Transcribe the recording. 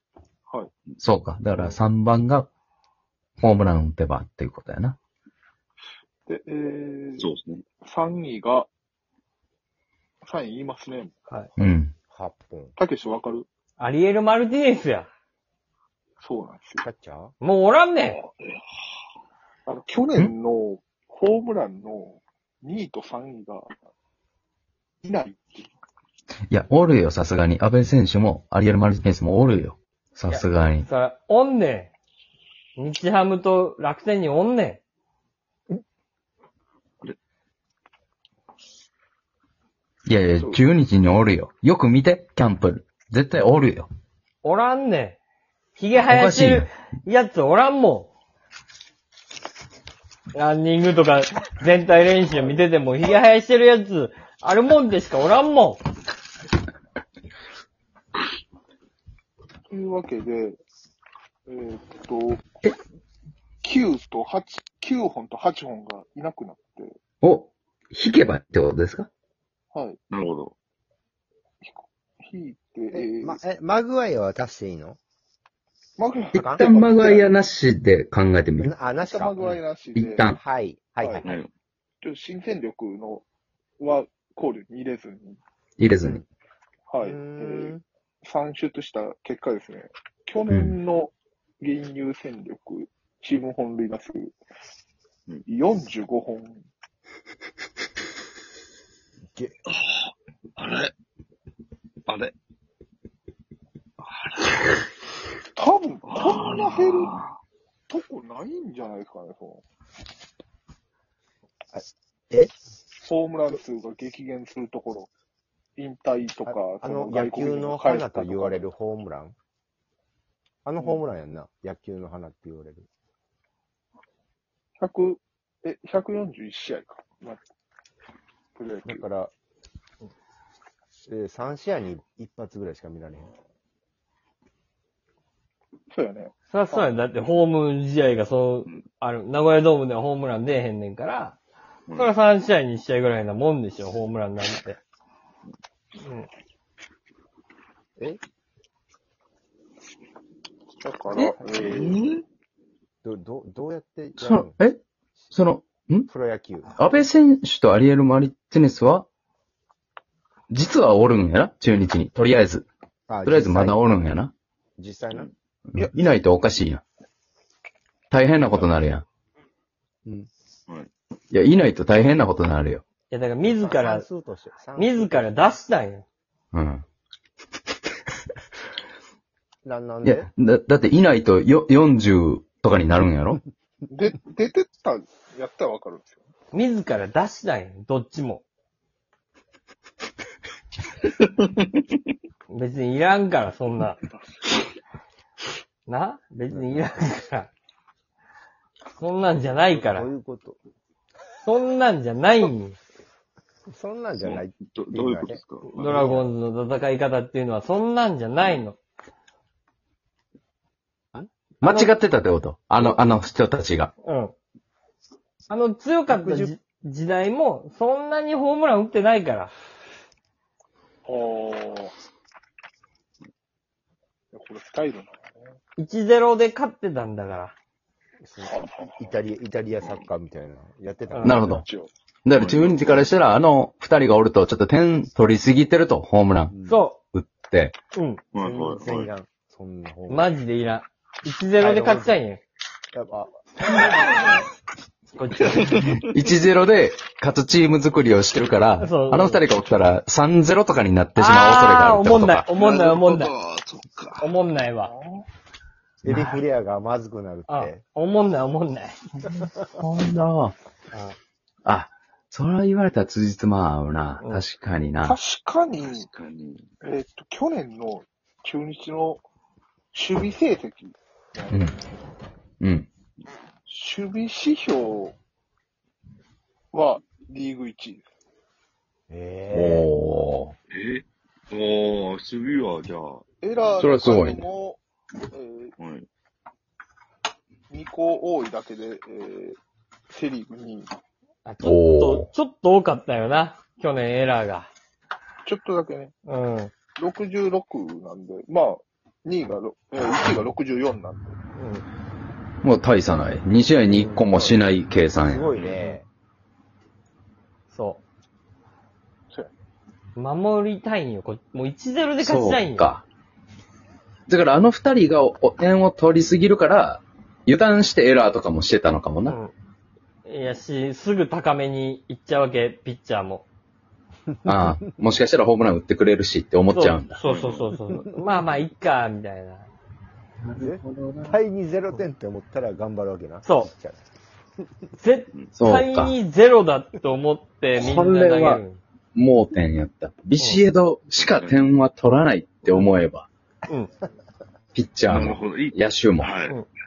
はい。そうか。だから3番が、ホームラン打てばっていうことやな。で、えー、そうですね。 3位が、3位言いますね。うん。 8本。たけしわかるアリエル・マルティネスや。そうなんですよキャッチャーもうおらんねあの、去年のホームランの2位と3位がいないっていう。いや、おるよ、さすがに。安倍選手も、アリエル・マルティネスもおるよ。さすがにん。。さ、おんねん。日ハムと楽天におんねいやいや、そう中日におるよ。よく見て、キャンプル。絶対おるよ。ん。おらんねん。ひげお生やしてるやつおらんもん。ランニングとか全体練習見てても、ひげ生やしてるやつ、あるもんでしかおらんもん。というわけで、えーっと、9と8、9本と8本がいなくなって、お、引けばってことですかはい。なるほど。引いて、ええ、ー、まま、、え、マグワイアは出していいのマグワイ一一旦旦マグアイアなしで考えてみる。なあ、なしア、か。マグワイらしいで、一旦。はい。はい、はい。はい。ちょっと新戦力のは考慮に入れずに、入れずに。はい、えうーー、ん算出した結果ですね、去年の現有戦力、チーム本塁打数うん45本、あれあれ多分こんな減るとこないんじゃないですかね、そのえホームラン数が激減するところ、引退とかあ、あその、野球外国人のが花帰ったと言われる。るホームランあのホームランやんな。野球の花って言われる。 100え、141試合か。まあプロ野だ球から、えー、3試合に一発ぐらいしか見られへん。そうやね。そりゃそうやん。だってホーム試合がそううん、ある、名古屋ドームではホームラン出えへんねんから、うそんれは3試合に1試合ぐらいなもんでしょ、ホームランなんて。だから、ええー、ーど、ど、どうやってやるそのの、えその、プロ野球。安倍選手とアリエル・マルティネスは、実はおるんやな中日に。とりあえず。あとりあえずまだおるんやな。実際実際な。いやいないとおかしいやん。大変なことなるやうん。うんはい。ん。いや、いないと大変なことなるよ。いや、だから自ら算、数として算数自ら出したんや。うん。ランナーいでや、だ、だっていないとよ40とかになるんやろで、出てった、やったらわかるんですよ。自ら出したんや、どっち も。別にいらんから、そんな。な別にいらんから。そんなんじゃないからどう。いうことそんなんじゃないんよそんなんじゃない。どどういうことですかドラゴンズの戦い方っていうのは、そんなんじゃないの。 間違ってたってことあの、あの人たちが。うん。あの、強かったじ時代も、そんなにホームラン打ってないから。おー。いやこれスタイルなのね。 1-0で勝ってたんだから。そのイタリア、イタリアサッカーみたいな。やってたのなるほど。一応。だ から中日からしたら、あの二人がおると、ちょっと点取りすぎてると、ホームラン。そて、うん。はいはい全然いらん。そんな方が。マジでいらん。1-0で勝ちたいねん。やっぱ、こっちは。 1-0で勝つチーム作りをしてるから、あそうの二人がおったら3-0とかになってしまう恐れがあるってことあか。ーおもんない、おもんない、おもんなるい。ほどそっか。おもんないわ。エビフレアがまずくなるっあて。、おもんない、おもんない。ほんとああ、それは言われたら辻褄合うな。うん確かにな確。かに、確かに。えーっと、去年の中日の守備成績、うん。うん。守備指標はリーグ1位です。えおえおー、守備は、じゃあ、エラーそれはのすごい数ねも、えはい。ー、2個多いだけで、えー、セリーグ2位。あちおょっと、ちょっと多かったよな。去年エラーが。ちょっとだけね、うん。 66なんで、まあ、2位がろ、えー、1位が64なんで。ー。もう大差ない。2試合に1個もしない計ー、算すや。ごいね。そそうやう。守りたいんよ。こもう1-0で勝そちたいんうよ。か。だからあの二人がお円を取りすぎるから、油断してエラーとかもしてたのかもな。うん。いやし、すぐ高めに行っちゃうわけ、ピッチャーも。ああ、もしかしたらホームラン打ってくれるしって思っちゃうんだ。そうそうそうそうそう。まあまあ、いっか、みたいな。絶対に0点って思ったら頑張るわけな。そうちっちゃい絶そう対か。にゼロだと思ってみんな投げこれはる。盲点やった。ビシエドしか点は取らないって思えば、うん。ピッチャなーるも、ほど。い野手も。はう